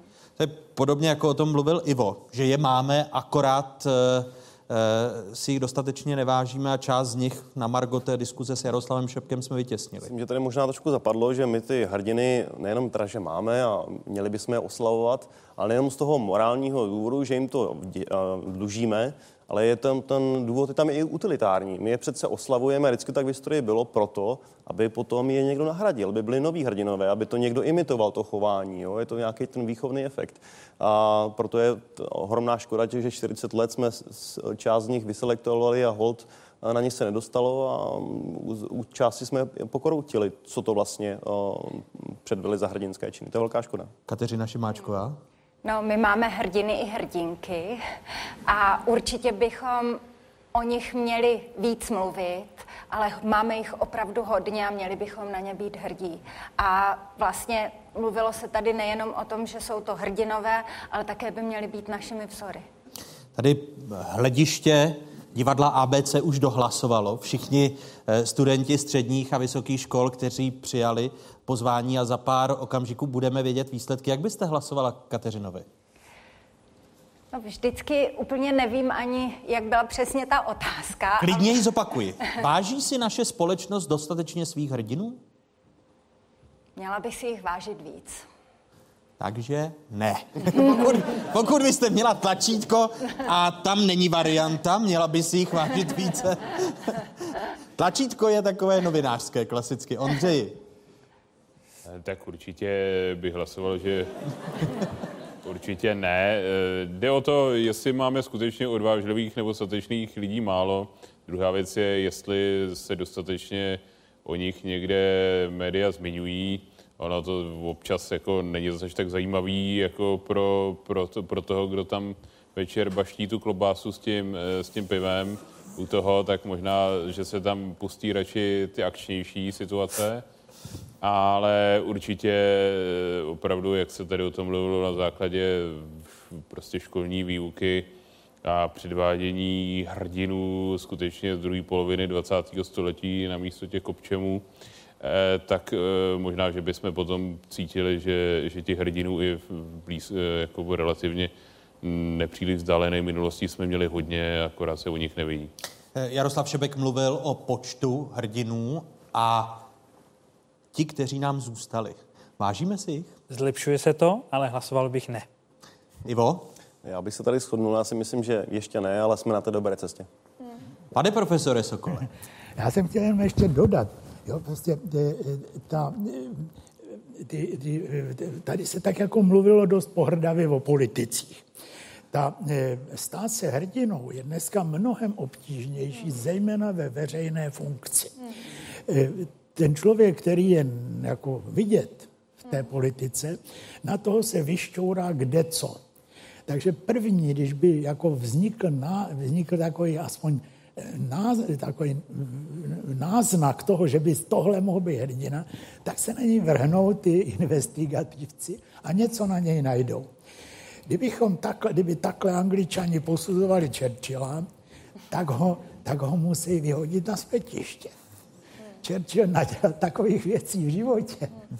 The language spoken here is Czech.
To je podobně, jako o tom mluvil Ivo, že je máme, akorát uh, uh, si jich dostatečně nevážíme a část z nich na Margo té diskuze s Jaroslavem Šepkem jsme vytěsnili. Myslím, že tady možná trošku zapadlo, že my ty hrdiny nejenom teda, že máme a měli bychom je oslavovat, ale nejenom z toho morálního důvodu, že jim to dlužíme, ale je tam, ten důvod je tam i utilitární. My je přece oslavujeme, vždycky tak v historii bylo proto, aby potom je někdo nahradil, aby byli noví hrdinové, aby to někdo imitoval to chování. Jo? Je to nějaký ten výchovný efekt. A proto je ohromná škoda, že 40 let jsme část z nich vyselektovali a hold na ně se nedostalo a u části jsme pokroutili, co to vlastně předvedli za hrdinské činy. To je velká škoda. Kateřina Šimáčková? No, my máme hrdiny i hrdinky a určitě bychom o nich měli víc mluvit, ale máme jich opravdu hodně a měli bychom na ně být hrdí. A vlastně mluvilo se tady nejenom o tom, že jsou to hrdinové, ale také by měli být našimi vzory. Tady hlediště divadla ABC už dohlasovalo. Všichni eh, studenti středních a vysokých škol, kteří přijali pozvání a za pár okamžiků budeme vědět výsledky. Jak byste hlasovala Kateřinovi? No, vždycky úplně nevím ani, jak byla přesně ta otázka. Klidně ji zopakuji. Váží si naše společnost dostatečně svých hrdinů? Měla bych si jich vážit víc. Takže ne. pokud, pokud byste měla tlačítko a tam není varianta, měla by si jich vážit více. tlačítko je takové novinářské, klasicky. Ondřeji. Tak určitě bych hlasoval, že určitě ne. Jde o to, jestli máme skutečně odvážlivých nebo statečných lidí málo. Druhá věc je, jestli se dostatečně o nich někde média zmiňují. Ono to občas jako není zase tak zajímavý jako pro, pro, to, pro toho, kdo tam večer baští tu klobásu s tím, eh, s tím pivem u toho, tak možná, že se tam pustí radši ty akčnější situace. Ale určitě eh, opravdu, jak se tady o tom mluvilo na základě prostě školní výuky a předvádění hrdinů skutečně z druhé poloviny 20. století na místo těch kopčemů, tak eh, možná, že bychom potom cítili, že, že těch hrdinů i v blíz, eh, jako relativně nepříliš vzdálené minulosti jsme měli hodně, akorát se o nich nevidí. Jaroslav Šebek mluvil o počtu hrdinů a ti, kteří nám zůstali. Vážíme si jich? Zlepšuje se to, ale hlasoval bych ne. Ivo? Já bych se tady shodnul, já si myslím, že ještě ne, ale jsme na té dobré cestě. Pane profesore Sokole. Já jsem chtěl jen ještě dodat, Jo, prostě ta, ty, ty, tady se tak jako mluvilo dost pohrdavě o politicích. Ta, stát se hrdinou je dneska mnohem obtížnější, zejména ve veřejné funkci. Ten člověk, který je jako vidět v té politice, na toho se vyšťourá kde co. Takže první, když by jako vznikl, na, vznikl takový aspoň náz, takový náznak toho, že by tohle mohl být hrdina, tak se na něj vrhnou ty investigativci a něco na něj najdou. Kdybychom takhle, kdyby takhle angličani posuzovali Churchilla, tak ho, tak ho musí vyhodit na zpětiště. Churchill nadělal takových věcí v životě.